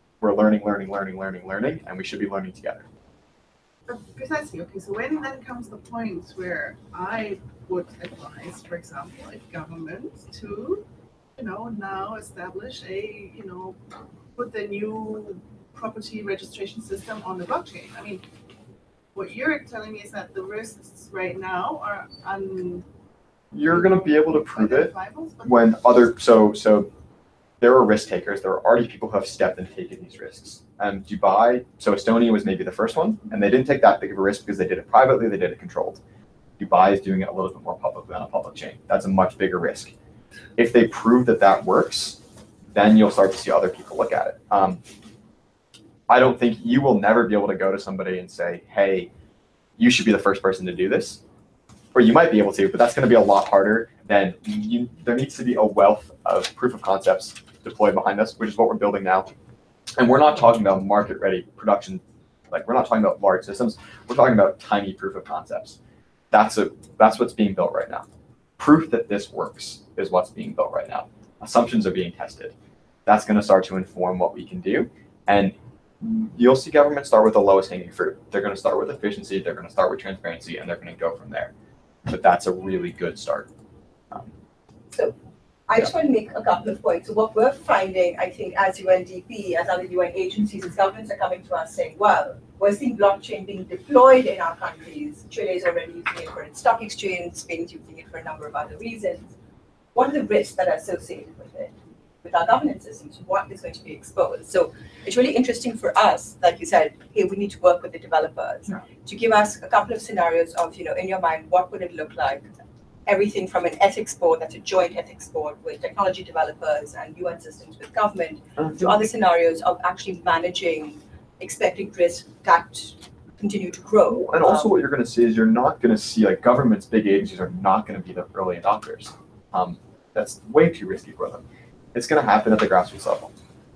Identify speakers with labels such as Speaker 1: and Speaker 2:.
Speaker 1: we're learning, learning, learning, learning, learning, and we should be learning together.
Speaker 2: Precisely, okay, so when then comes the point where I would advise, for example, a government to, you know, now establish a, you know, put the new property registration system on the blockchain. I mean, what you're telling me is that the risks right now are un.
Speaker 1: You're going to be able to prove it when other so so there are risk takers. There are already people who have stepped and taken these risks. Um, Dubai, so Estonia was maybe the first one, and they didn't take that big of a risk because they did it privately. They did it controlled. Dubai is doing it a little bit more publicly on a public chain. That's a much bigger risk. If they prove that that works, then you'll start to see other people look at it. Um, I don't think you will never be able to go to somebody and say, "Hey, you should be the first person to do this," or you might be able to, but that's going to be a lot harder. Than you, there needs to be a wealth of proof of concepts deployed behind us, which is what we're building now. And we're not talking about market-ready production, like we're not talking about large systems. We're talking about tiny proof of concepts. That's a that's what's being built right now. Proof that this works is what's being built right now. Assumptions are being tested. That's going to start to inform what we can do, and you'll see government start with the lowest hanging fruit. They're going to start with efficiency. They're going to start with transparency, and they're going to go from there. But that's a really good start.
Speaker 3: Um, so I just want to make a couple of points. So what we're finding, I think, as UNDP, as other UN agencies, as governments are coming to us saying, well, we're seeing blockchain being deployed in our countries. Chile is already using it for its stock exchange, Spain's using it for a number of other reasons. What are the risks that are associated with it? With our governance systems, what is going to be exposed? So it's really interesting for us, like you said, hey, we need to work with the developers to give us a couple of scenarios of, you know, in your mind, what would it look like? Everything from an ethics board, that's a joint ethics board with technology developers and UN systems with government, to other scenarios of actually managing expected risk that continue to grow.
Speaker 1: And also,
Speaker 3: Um,
Speaker 1: what you're going to see is you're not going to see like governments, big agencies are not going to be the early adopters. Um, that's way too risky for them. It's going to happen at the grassroots level.